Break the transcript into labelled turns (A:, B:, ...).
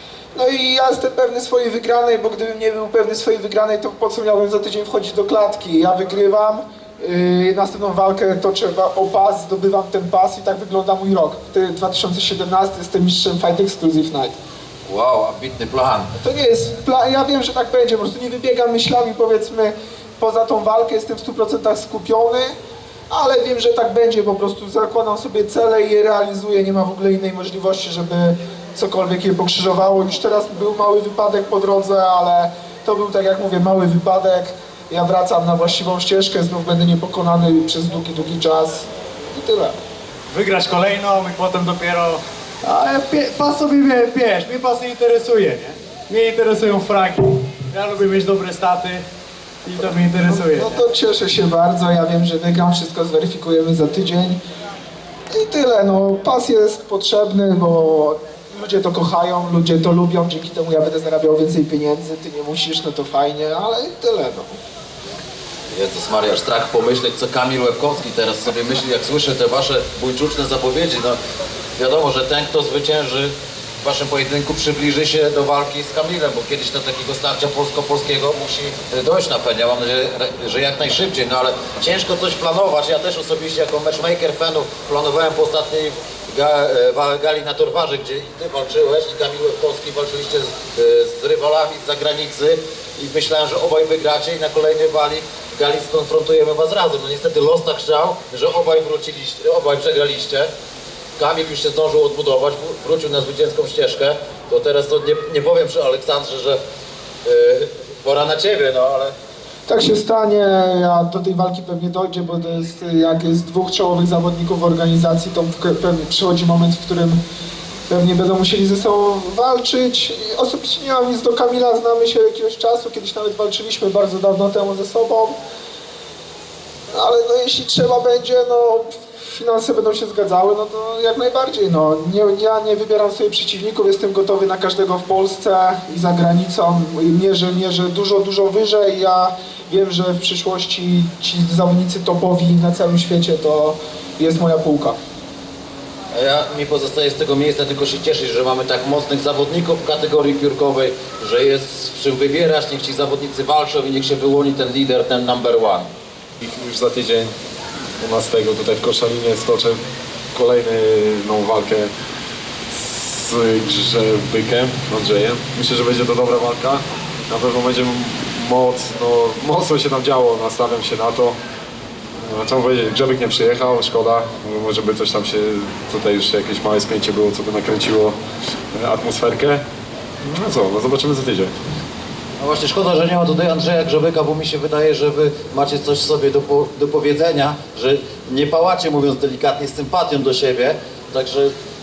A: No i ja jestem pewny swojej wygranej, bo gdybym nie był pewny swojej wygranej, to po co miałbym za tydzień wchodzić do klatki? Ja wygrywam, yy, następną walkę toczę o pas, zdobywam ten pas i tak wygląda mój rok. Wtedy 2017 jestem mistrzem Fight Exclusive Night.
B: Wow, ambitny plan.
A: To nie jest plan, ja wiem, że tak będzie, po prostu nie wybiegam myślami powiedzmy poza tą walkę, jestem w 100% skupiony, ale wiem, że tak będzie, po prostu zakładam sobie cele i je realizuję, nie ma w ogóle innej możliwości, żeby cokolwiek je pokrzyżowało. Już teraz był mały wypadek po drodze, ale to był, tak jak mówię, mały wypadek. Ja wracam na właściwą ścieżkę, znów będę niepokonany przez długi, długi czas i tyle.
C: Wygrać kolejną i potem dopiero... Ale pie, pas sobie, wie- wiesz, mnie pas nie interesuje, nie? Mnie interesują fragi. Ja lubię mieć dobre staty i to mnie interesuje.
A: No
C: nie?
A: to cieszę się bardzo, ja wiem, że wygram, wszystko zweryfikujemy za tydzień. I tyle, no pas jest potrzebny, bo ludzie to kochają, ludzie to lubią, dzięki temu ja będę zarabiał więcej pieniędzy, ty nie musisz, no to fajnie, ale tyle, no.
B: Jezus Maria, strach pomyśleć, co Kamil Łebkowski teraz sobie myśli, jak słyszę te wasze bójczuczne zapowiedzi. No, wiadomo, że ten, kto zwycięży w waszym pojedynku, przybliży się do walki z Kamilem, bo kiedyś do takiego starcia polsko-polskiego musi dojść na. Ja mam nadzieję, że jak najszybciej, no ale ciężko coś planować. Ja też osobiście jako matchmaker fanów planowałem po ostatniej gali na Torwarze, gdzie i ty walczyłeś i Kamil Łebkowski walczyliście z, e, z rywalami z zagranicy i myślałem, że obaj wygracie i na kolejnej wali gali skonfrontujemy was razem. No niestety los tak chciał, że obaj wróciliście, obaj przegraliście. Kamil już się zdążył odbudować, wr- wrócił na zwycięską ścieżkę. To teraz to nie, nie powiem przy Aleksandrze, że pora na ciebie, no ale
A: Tak się stanie, a do tej walki pewnie dojdzie, bo to jest, jak jest dwóch czołowych zawodników w organizacji, to pewnie przychodzi moment, w którym pewnie będą musieli ze sobą walczyć. I Osobiście nie mam nic do Kamila, znamy się jakiegoś czasu, kiedyś nawet walczyliśmy bardzo dawno temu ze sobą. Ale no jeśli trzeba będzie, no finanse będą się zgadzały, no to jak najbardziej. No. Nie, ja nie wybieram sobie przeciwników, jestem gotowy na każdego w Polsce i za granicą. Mierzę, mierzę dużo, dużo wyżej. Ja wiem, że w przyszłości ci zawodnicy topowi na całym świecie to jest moja półka.
B: A ja mi pozostaje z tego miejsca tylko się cieszyć, że mamy tak mocnych zawodników w kategorii piórkowej, że jest w czym wybierać, niech ci zawodnicy walczą i niech się wyłoni ten lider, ten number one.
D: Już za tydzień 12 tutaj w Koszalinie stoczę kolejną walkę z Grzebykiem, Andrzejem. Myślę, że będzie to dobra walka. Na pewno będzie mocno, mocno się tam działo, nastawiam się na to. Mam powiedzieć, Grzebyk nie przyjechał, szkoda. Może by coś tam się, tutaj już jakieś małe spięcie było, co by nakręciło atmosferkę. No co, no zobaczymy za tydzień.
B: No właśnie szkoda, że nie ma tutaj Andrzeja Grzebyka, bo mi się wydaje, że wy macie coś sobie do, do powiedzenia, że nie pałacie, mówiąc delikatnie, z sympatią do siebie, także